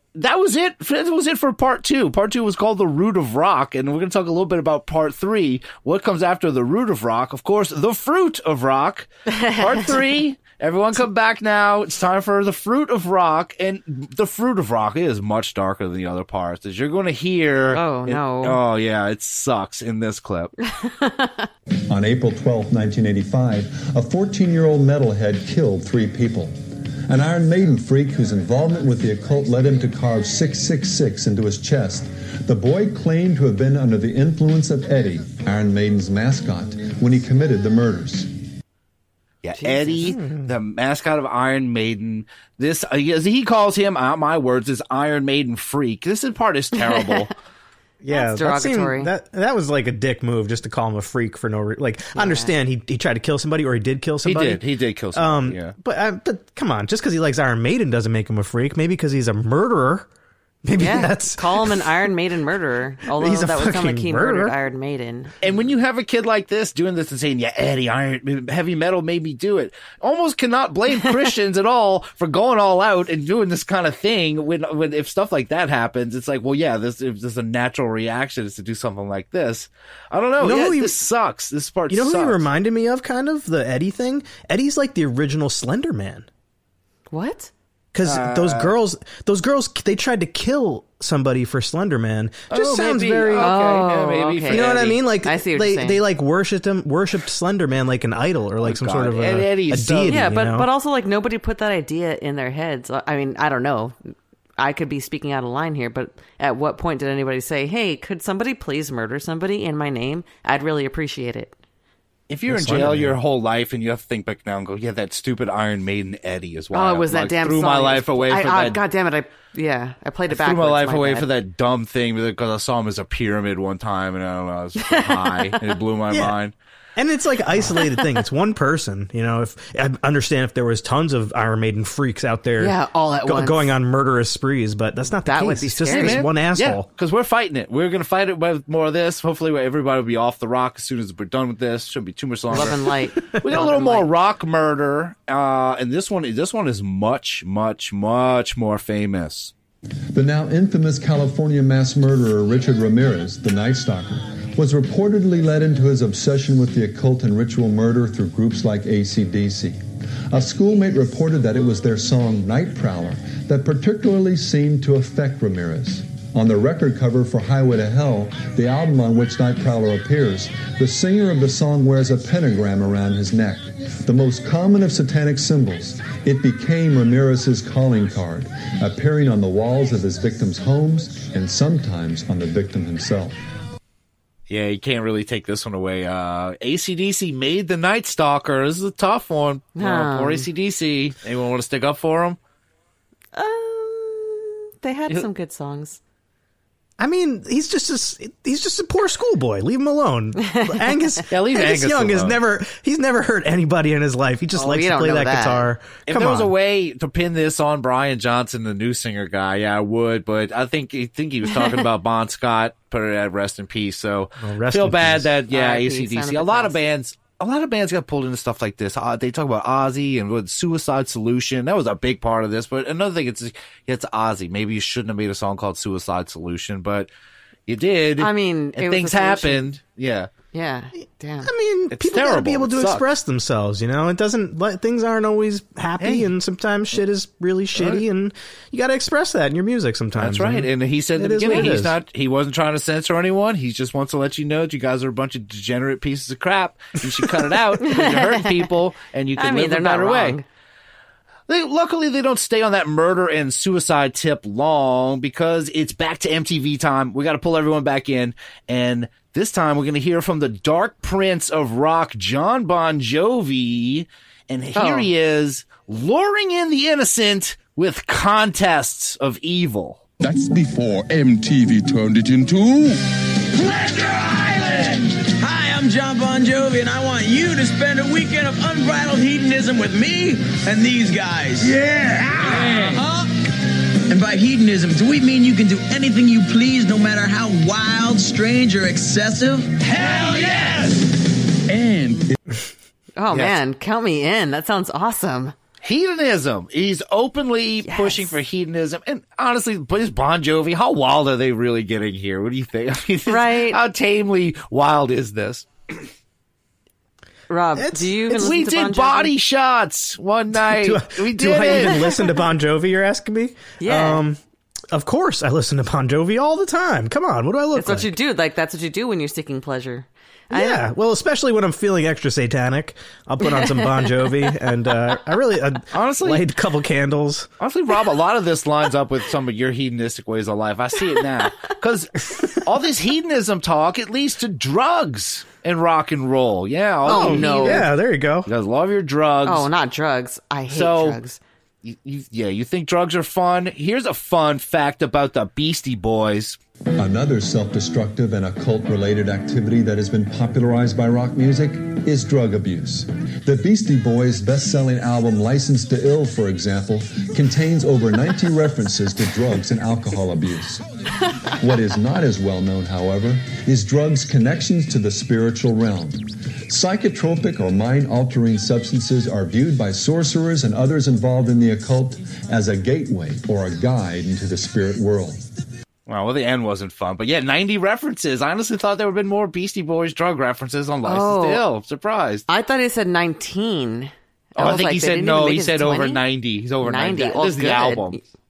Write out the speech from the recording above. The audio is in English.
that was it. That was it for part two. Part two was called The Root of Rock, and we're going to talk a little bit about part three. What comes after The Root of Rock? Of course, The Fruit of Rock. Part three. Everyone come back now. It's time for The Fruit of Rock, and The Fruit of Rock is much darker than the other parts, as you're going to hear. Oh, it- no. oh, yeah, it sucks in this clip. On April 12, 1985, a 14 year old metalhead killed three people. An Iron Maiden freak whose involvement with the occult led him to carve 666 into his chest. The boy claimed to have been under the influence of Eddie, Iron Maiden's mascot, when he committed the murders. Yeah, Eddie, the mascot of Iron Maiden. This, uh, as he calls him, uh, my words, is Iron Maiden freak. This is part is terrible. Yeah, That's that seemed- That, that was like a dick move just to call him a freak for no reason. Like, I understand he he tried to kill somebody or he did kill somebody. he did. He did kill Um, somebody. yeah. but, uh, but come on, just because he likes Iron Maiden doesn't make him a freak. Maybe because he's a murderer. Maybe Yeah, that's call him an Iron Maiden murderer. Although He's a that would sound like fucking he murderer. murdered Iron Maiden. And when you have a kid like this doing this and saying, "Yeah, Eddie, Iron heavy metal made me do it," almost cannot blame Christians at all for going all out and doing this kind of thing. When, when if stuff like that happens, it's like, well, yeah, this if there's a natural reaction is to do something like this. I don't know. You know yeah, who he- this sucks. This part. You know who he reminded me of, kind of the Eddie thing. Eddie's like the original Slender Man. What? Because those uh, girls, those girls, they tried to kill somebody for Slender Man. Just Oh, sounds maybe. very. Okay, yeah, Oh, maybe okay. You know what I mean? Like I see what they you're they like worshipped him, worshipped Slender Man like an idol or like oh, some God. sort of a, And Eddie a so- deity. yeah, you but know? but also like nobody put that idea in their heads. I mean, I don't know. I could be speaking out of line here, but at what point did anybody say, "Hey, could somebody please murder somebody in my name? I'd really appreciate it." If you're in jail your whole life and you have to think back now and go, yeah, that stupid Iron Maiden Eddie is why Oh, I it was that like, damn threw song. my life away I, for uh, that. God damn it! I yeah, I played it back. threw backwards. my life away bad. for that dumb thing because I saw him as a pyramid one time and I don't know, I was high and it blew my Yeah. mind. And it's like isolated thing. It's one person. You know, if I understand if there was tons of Iron Maiden freaks out there, Yeah, all at once. going on murderous sprees, but that's not the That case. would be it's just scary. this one asshole. Yeah, because we're fighting it. We're gonna fight it with more of this. Hopefully, everybody will be off the rock as soon as we're done with this. Shouldn't be too much longer. Love and Light. We got a little more rock murder, uh, and this one, this one is much, much, much more famous. The now infamous California mass murderer Richard Ramirez, the Night Stalker, was reportedly led into his obsession with the occult and ritual murder through groups like ACDC. A schoolmate reported that it was their song Night Prowler that particularly seemed to affect Ramirez. On the record cover for Highway to Hell, the album on which Night Prowler appears, the singer of the song wears a pentagram around his neck, the most common of satanic symbols. It became Ramirez's calling card, appearing on the walls of his victims' homes and sometimes on the victim himself. Yeah, you can't really take this one away. Uh, ACDC made the Night Stalker. This is a tough one. Uh, Um. for ACDC. Anyone want to stick up for them? Um, they had some good songs. I mean, he's just a, he's just a poor schoolboy. Leave him alone. Angus, Yeah, leave Angus, Angus Young has never he's never hurt anybody in his life. He just Oh, likes to play that, that. guitar. If Come there on. was a way to pin this on Brian Johnson, the new singer guy, yeah, I would. But I think I think he was talking about Bon Scott. Put it at rest in peace. So Well, rest feel bad peace. that yeah, R.I.P., son ACDC. A a lot of bands. A lot of bands got pulled into stuff like this. Uh, they talk about Ozzy and with Suicide Solution. That was a big part of this. But another thing, it's it's Ozzy. Maybe you shouldn't have made a song called Suicide Solution, but you did. I mean, it and was things a happened. Yeah. Yeah, damn. I mean, It's people gotta be able to express themselves. You know, it doesn't. like, Things aren't always happy, Hey. and sometimes shit is really shitty, and you got to express that in your music. Sometimes That's right. And And he said at the beginning, he's not, he wasn't trying to censor anyone. He just wants to let you know that you guys are a bunch of degenerate pieces of crap. You should cut it out because you're hurting people and you can I mean, live they're a not better way. Wrong. They, luckily, they don't stay on that murder and suicide tip long because it's back to MTV time. We got to pull everyone back in. And this time we're going to hear from the dark prince of rock, Jon Bon Jovi. And here Oh. he is luring in the innocent with contests of evil. That's before MTV turned it into. Pleasure Island! Hi, I'm Jon Bon Jovi, and I want you to spend a weekend of unbridled hedonism with me and these guys. Yeah! Huh? And by hedonism, do we mean you can do anything you please, no matter how wild, strange, or excessive? Hell yes! And Oh Yes. man, count me in. That sounds awesome. Hedonism. He's openly pushing for hedonism. And honestly, but is Bon Jovi, how wild are they really getting here? What do you think? I mean, Right. How tamely wild is this? Rob, It's- do you even listen we to did Bon Jovi? body shots one night. do, I- we do I it. even listen to Bon Jovi? You're asking me? Yeah. Um, of course, I listen to Bon Jovi all the time. Come on, what do I look That's like? what you do. Like that's what you do when you're seeking pleasure. I- Yeah, well, especially when I'm feeling extra satanic, I'll put on some Bon Jovi, and uh, I really uh, Honestly- light a couple candles. Honestly, Rob, a lot of this lines up with some of your hedonistic ways of life. I see it now. Because all this hedonism talk, it leads to drugs and rock and roll. Yeah. all Oh, no. Yeah, there you go. You guys love your drugs. Oh, not drugs. I hate So- drugs. You, you, yeah, you think drugs are fun? Here's a fun fact about the Beastie Boys. Another self destructive and occult related activity that has been popularized by rock music is drug abuse. The Beastie Boys' best selling album, Licensed to Ill, for example, contains over 90 references to drugs and alcohol abuse. What is not as well known, however, is drugs' connections to the spiritual realm. Psychotropic or mind altering substances are viewed by sorcerers and others involved in the occult as a gateway or a guide into the spirit world. Well, well, the end wasn't fun, but yeah, 90 references. I honestly thought there would have been more Beastie Boys drug references on License Oh. to Ill. Surprised. I thought he said 19. Oh, I was think like, he said no. He said to over ninety. He's over ninety. 90. Well, this is the album.